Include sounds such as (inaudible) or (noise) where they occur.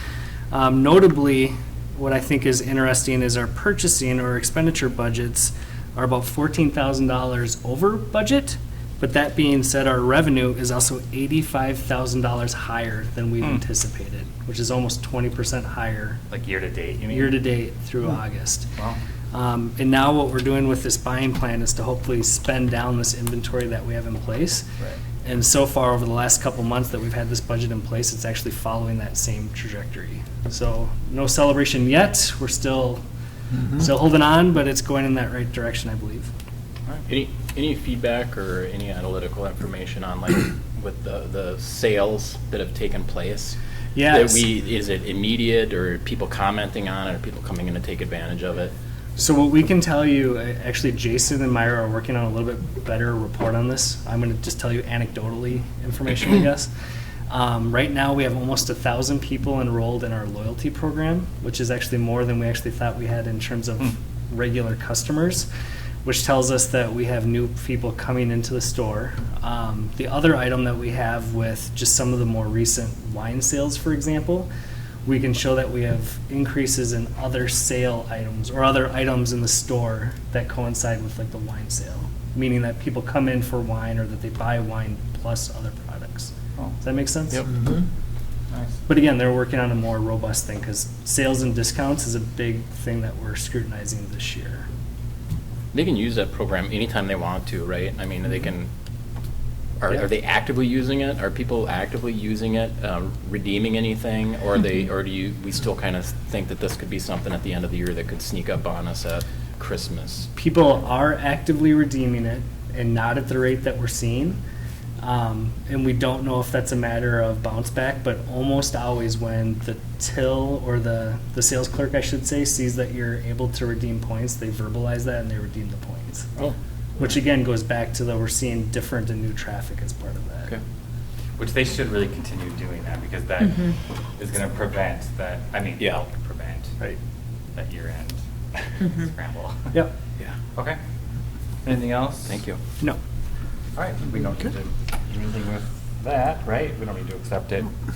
Um, Notably, what I think is interesting is our purchasing or expenditure budgets are about $14,000 over budget, but that being said, our revenue is also $85,000 higher than we've Hmm. anticipated, which is almost 20% higher Like year to date, you mean? hmm. year-to-date through August. Wow. Um, And now what we're doing with this buying plan is to hopefully spend down this inventory that we have in place. Right. And so far, over the last couple months that we've had this budget in place, it's actually following that same trajectory. So no celebration yet. We're still, Mhm. still holding on, but it's going in that right direction, I believe. All right. Any, any feedback or any analytical information on (clears throat) like with the, the sales that have taken place? Yes. That we, is it immediate or people commenting on it or people coming in to take advantage of it? So what we can tell you, a- actually, Jason and Myra are working on a little bit better report on this. I'm going to just tell you anecdotally information, I guess. Um, right now, we have almost a thousand people enrolled in our loyalty program, which is actually more than we actually thought we had in terms of Hmm. regular customers, which tells us that we have new people coming into the store. Um, the other item that we have with just some of the more recent wine sales, for example, we can show that we have increases in other sale items or other items in the store that coincide with like the wine sale, meaning that people come in for wine or that they buy wine plus other products. Oh, Does that make sense? Yep. Mhm. nice. But again, they're working on a more robust thing because sales and discounts is a big thing that we're scrutinizing this year. They can use that program anytime they want to, right? I mean, they can, are, Yeah. are they actively using it? Are people actively using it, um, redeeming anything? Or are Mm-hmm. they, or do you, we still kind of think that this could be something at the end of the year that could sneak up on us at Christmas? people are actively redeeming it and not at the rate that we're seeing. Um, and we don't know if that's a matter of bounce back, but almost always when the till or the, the sales clerk, I should say, sees that you're able to redeem points, they verbalize that and they redeem the points. Oh, Which again goes back to the we're seeing different and new traffic as part of that. okay. Which they should really continue doing that because that Mhm. is going to prevent that, I mean, Yeah. help prevent Right. that year-end Mhm. scramble. Yep. Yeah. (laughs) Okay. Anything else? Thank you. No. All right, we don't need to do anything with that, right? We don't need to accept it.